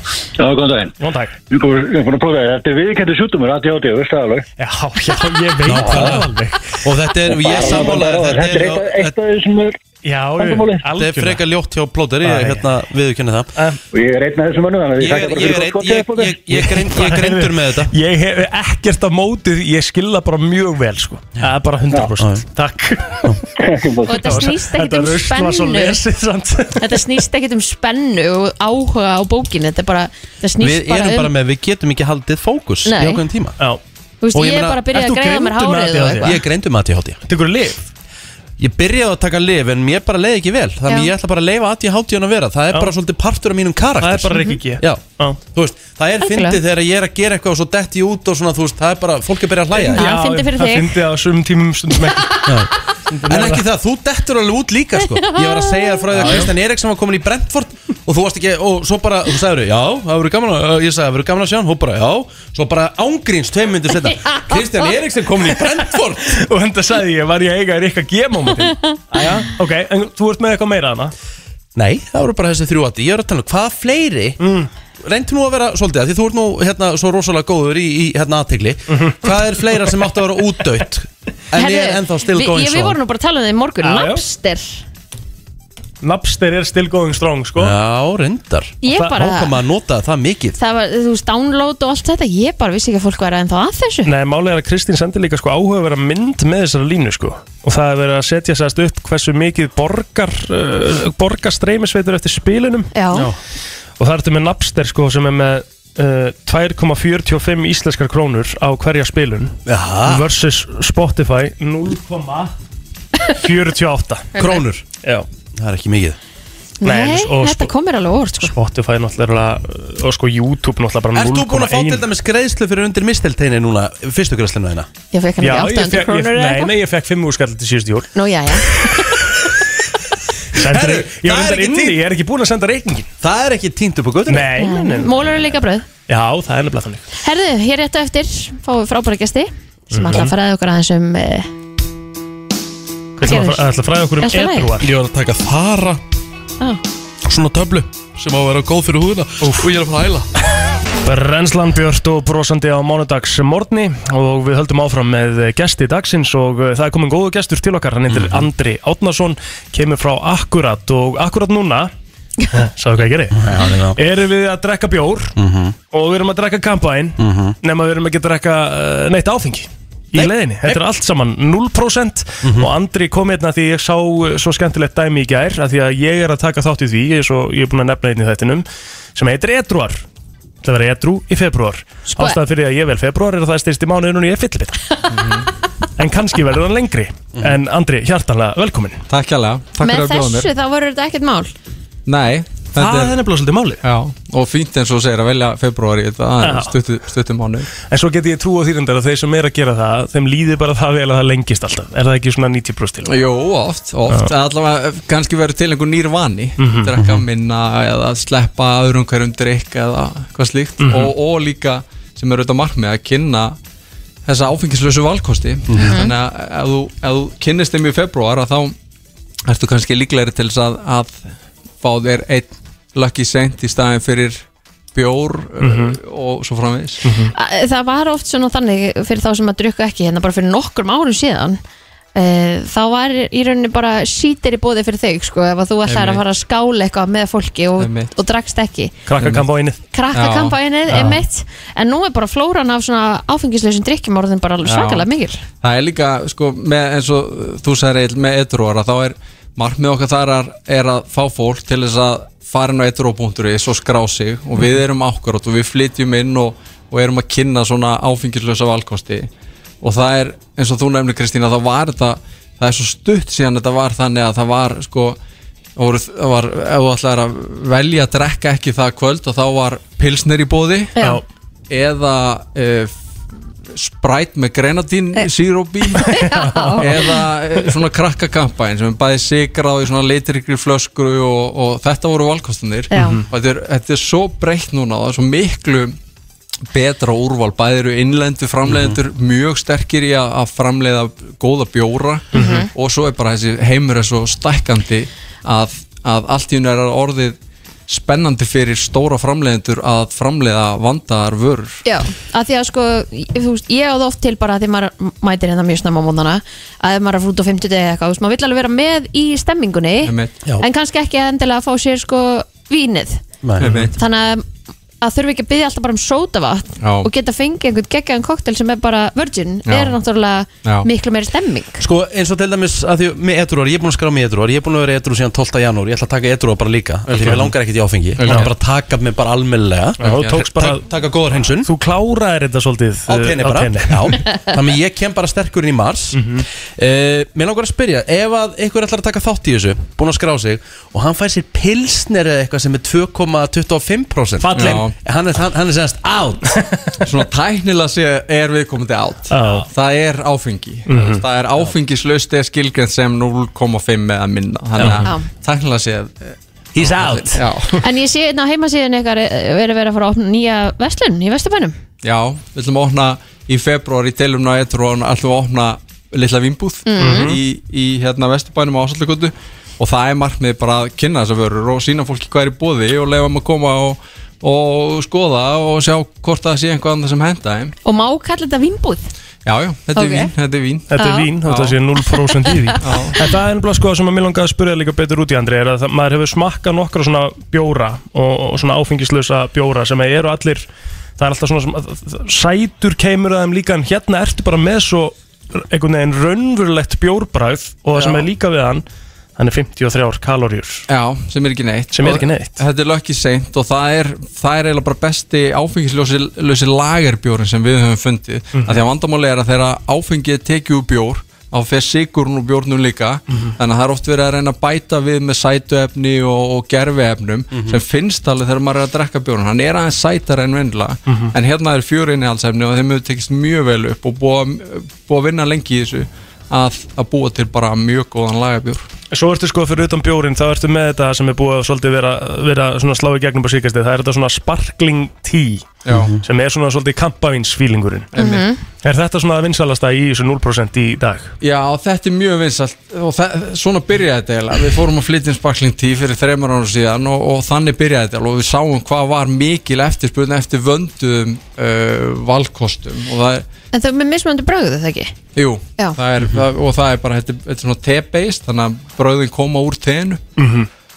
Já, góðan daginn. Góðan dag. Ég er búin að prófa það. Þetta er viðkendu sjútumur, ADHD, veist það alveg? Já, já, ég veit það alveg. Og þetta er, ég er sammála þér, Þetta er þetta eitt- er eitt af þessum er... Já, Vandamálið. Þetta er frekar ljótt hjá plóter, ég hérna viðurkenni það Og ég er einn af þessum mönnum, þannig að ég Ég þakka er- bara ég fyrir er gott einn- gott ég- ég- ég er greind- ég er greindur með þetta Ég hef ekkert á mótið, ég skilða bara mjög vel, sko. Það er bara 100%. Takk. og þetta snýst ekkit um Þetta rusl var svo spennu lesið, sant? þetta snýst ekkit um spennu og áhuga á bókinu þetta, er bara, þetta snýst Við erum um bara með, við getum ekki haldið fókus í Nei. ákveðin tíma Já Þú veist, ég er bara að byrja að greiða mér hárið og eitthvað Ég um er greindur með ADHD Tekur þú lif? Ég byrjaði að taka lif en mér bara leiði ekki vel Þannig Já. ég ætla bara að leifa ADHD hann að vera Það er bara svolítið partur af mínum karakter Mhm. Það er bara Rikki G. Já, þú veist, það er Algjörlega. fyndið þegar ég er að gera eitthvað og svo detti ég út og svona, þú veist, það er bara, fólk er byrjað að hlæja Já, Já, fyndið fyrir það þig. fyndið á sumum tímum stundum ekki En ekki það, þú dettur alveg út líka sko. Ég var að segja þér frá því að Já, já. Kristján Eriksson var komin í Brentford og þú varst ekki, og svo bara, þú sagður já, það verður gaman að, ég sagði, það verður gaman að sjá hann og bara, já, svo bara ángríns tveim myndir setna, Kristján Eriksson komin í Brentford Og þetta sagði ég, var ég að eiga Rikka G. mómentin? Æja, ok, en þú ert með eitthvað meira hana? Nei, það voru bara þessi þrjú aðri Ég er að tala um hvaða fleiri mm. Reyndu nú að vera svolítið að því þú ert nú hérna svo rosalega góður í, í hérna aðtegli Mhm. Hvað er fleira sem átti að vera útdöytt En ég er Herðu, ennþá still við- going ég- við vorum strong nú bara að tala um það í morgun Já, já. Napster Napster er still going strong, sko Já, reyndar Ég Það- bara- ákvæm að nota það mikið það var, þú veist, download og allt þetta ég bara vissi ekki að fólk væri ennþá að þessu Nei, málið er að Kristín sendi líka sko áhugaverða mynd með þessari línu sko og það er verið að setja sérst upp hversu mikið borgar, uh, borgar streymisveitur eftir spilunum Já. Já. og það er þetta með Napster sko sem er með uh, 2,45 íslenskar krónur á hverja spilun Jaha. versus Spotify 0,48 Krónur Já Það er ekki mikið Nei, Nei, og þetta komir alveg óvart sko. Spotify náttúrulega uh, og sko YouTube náttúrulega bara Ert þú búin að fá 0,1. til dæmis greiðslu fyrir undir mistelteini núna, fyrstu greiðslinu þína? Ég fekk hann Já, ekki ég 800 fékk- ég- krónur eða Nei, eitthvað nei, ég fekk 5 úrskall til síðustu jól Nú, já, já Sendur, Herru, það er ég, er ekki inni, tínt. ég er ekki búin að senda reikningin Það er ekki tínt upp á göttunni Nei, nei, nei. Mólur er líka bröð Já, það er nefnilega þannig Herðu, hér rétt á eftir fáum við frábæra gæsti sem Mhm. ætla að fræða okkur aðeins um uh, Það ætla að- ætla að fræða okkur um Allt í lagi. edruar Ég var að taka þara ah. Svona töflu sem á að vera góð fyrir húðina Úf. Og ég er að fara að æla Brennslan Björst og brosandi á mánudags morgni og við höldum áfram með gesti dagsins og uh, það er komin góðu gestur til okkar hann Mhm. heitir Andri Átnason kemur frá Akkurat og Akkurat núna Sáðu hvað ég geri? Já, Erum við að drekka bjór Mhm. og við erum að drekka kampæn Mhm. nema við erum ekki að drekka uh, neitt áfengi í leiðinni Þetta er allt saman 0% Mhm. og Andri kom hérna því ég sá uh, svo skemmtilegt dæmi í gær að því að ég er að taka þátt í því ég er, svo, ég er búin að nefna einn í þættinum sem heitir Edruar Það verður Edru í februar Sko- Ástæðan fyrir að ég vel februar er að það er styrst í mánuðinu og ég er fyllibita Mhm. En kannski verður hann lengri En Andri, hjartanlega velkomin Takk hérlega, takk Með fyrir að bjóða mér þessu þá voru þetta ekkert mál Nei Það er nefnilega svolítið máli Já, og fínt eins og þú segir að velja februari Það Já. er stuttu, stuttu mánu En svo geti ég trú á þýrindar að þeir sem er að gera það þeim líði bara það vel að það lengist alltaf Er það ekki svona 90% til? Jó, oft, oft Allavega kannski verður til einhver nýr vani Mhm, Drekka minna eða sleppa öðrum hverjum drikk eða hvað slíkt Mhm. og, og líka sem er auðvitað markmið að kynna þessa áfengislösu valkosti Mhm. Þannig að ef þú, ef þú kynnist þeim í februar að þá ertu kannski líklegri til þess að, að fá þér einn lucky cent í staðin fyrir bjór Mhm. uh, og svo framvegis Æ, Það var oft svona þannig fyrir þá sem að drukka ekki hérna bara fyrir nokkrum árum síðan Uh, þá var í rauninni bara sítir í bóði fyrir þau sko ef að þú ætlar að Einmitt. fara að skála eitthvað með fólki og, Einmitt. og drakkst ekki Krakkakamp á einið krakkakamp á einið, Já. emitt en nú er bara flóran af svona áfengislausum drikkjum orðin bara alveg Já. svakalega mikil Það er líka, sko, með, eins og uh, þú sagði Egill, með edruara, þá er markmið okkar þar er, er að fá fólk til þess að fara inn á edruó.is og skrá sig og við erum ákvarðat og við flytjum inn og, og erum að kynna svona áfengislösa valkosti og það er, eins og þú nefnir Kristína, þá var þetta það er svo stutt síðan þetta var þannig að það var, sko það voru, það var, ef þú ætlaðir að velja að drekka ekki það kvöld og þá var pilsner í bóði Já. eða uh, spræt með grenadín sírópi eða eh, svona krakkakampaðin sem er bæði sigrað í svona litrikri flöskru og, og þetta voru valkostunir Já. og þetta er, þetta er svo breytt núna það er svo miklu betra úrval bæði eru innlendu framleiðendur mjög sterkir í að, að framleiða góða bjóra og svo er bara þessi heimur er svo stækkandi að, að allt í hún er orðið spennandi fyrir stóra framleiðendur að framleiða vandaðar vörur Já, að því að sko ég- þú veist, ég áð oft til bara að því maður mætir hérna mjög snemma á mótana að ef maður er frútt á 50 degi eitthvað, þú veist, maður vill alveg vera með í stemmingunni Einmitt. Já. en kannski ekki endilega að fá sér sko vínið Nei. þannig að, að þurfi ekki að byggja alltaf bara um sótavatn Já. og geta fengið einhvern geggjaðan koktel sem er bara virgin Já. er náttúrulega Já. miklu meiri stemming Sko eins og til dæmis að því með edruar, ég er búin að skrá með edruar, ég er búin að vera edru síðan 12. janúar, ég ætla að taka edruar bara líka okay. Því Ok. mér langar ekkert í áfengi, ég Ok. ætla bara að taka mig bara almennilega Já, þú tókst bara- Tak- Taka góðar hinsun Þú kláraðir þetta svolítið Á tenni uh, á bara, tenni. Mhm. já Þannig að ég kem bara sterkur inn í mars mm Mér langar að spyrja, ef að einhver ætlar að taka þátt í þessu, búin að skrá sig Og hann fær sér pilsner eða eitthvað sem er 2,25% Fallinn. Já. Hann er, hann, hann er segast out Svona tæknilega sé er viðkomandi out Það er áfengi Mhm. Það er áfengislaust eða skilgjönd sem 0,5 eða minna Þannig Já. að tæknilega sé He's out Já, en ég sé hérna á heimasíðin ykkar eh, verið verið að fara að opna nýja verslun í Vesturbænum já við ætlum að opna í februar í deilumna og eitthvað ætlum að opna litla vimbúð Mhm. í, í hérna vesturbænum á Ásallakotu og það er markmið bara að kynna þessar vörur og sína fólki hvað er í bóði og leifa um að koma og, og skoða og sjá hvort það sé einhvað annað sem henda þeim og má kalla þetta vinnbúð Já, já, þetta Ok. er vín, þetta er vín Þetta er vín, þetta sé 0% í því En það er ennbla sko sem að mér langaði að spyrja líka betur út í Andri er að það, maður hefur smakkað nokkra svona bjóra og, og svona áfengislösa bjóra sem eru allir, það er alltaf svona sem, að- að- sætur keimur að þeim líka en hérna ertu bara með svo einhvern veginn raunverulegt bjórbræð og það sem Já. er líka við hann hann er 53 kaloríur Já, sem er ekki neitt Sem er ekki neitt. Og Þetta er lökki seint og það er, það er eiginlega bara besti áfengislösi lagerbjórin sem við höfum fundið mm Mhm. Því að vandamáli er að þegar áfengið tekið úr bjór þá fer sigurinn úr bjórnum líka Mhm. þannig að það er oft verið að reyna að bæta við með sætuefni og, og gerfiefnum Mhm. sem finnst alveg þegar maður er að drekka bjórn hann er aðeins sætar en vennla Mhm. en hérna er fjöri innihaldsefni og þeim hefur tekist mjög vel upp og búið, að- búið að vinna lengi í þessu að, að búa til bara mjög góðan lagerbjór Svo ertu sko fyrir utan bjórin, þá ertu með þetta sem er búið að svolítið vera, vera svona slá í gegnum á síkastið, það er þetta svona sparkling tea Já. sem er svona svolítið kampavínsfílingurinn Einmitt. Er þetta svona að vinsalasta í þessu 0% í dag? Já, þetta er mjög vinsalt og þa- svona byrjaði þetta eiginlega við fórum að flytja inn sparkling 10 fyrir þreymar ára síðan og, og þannig byrjaði þetta og við sáum hvað var mikil eftirspurn eftir vönduðum uh, valkostum og það er, en þau með mismöndu brögðu það ekki jú Já. það er, það, og það er bara, þetta, er- þetta er svona te-based þannig að brauðin koma úr teinu Mhm.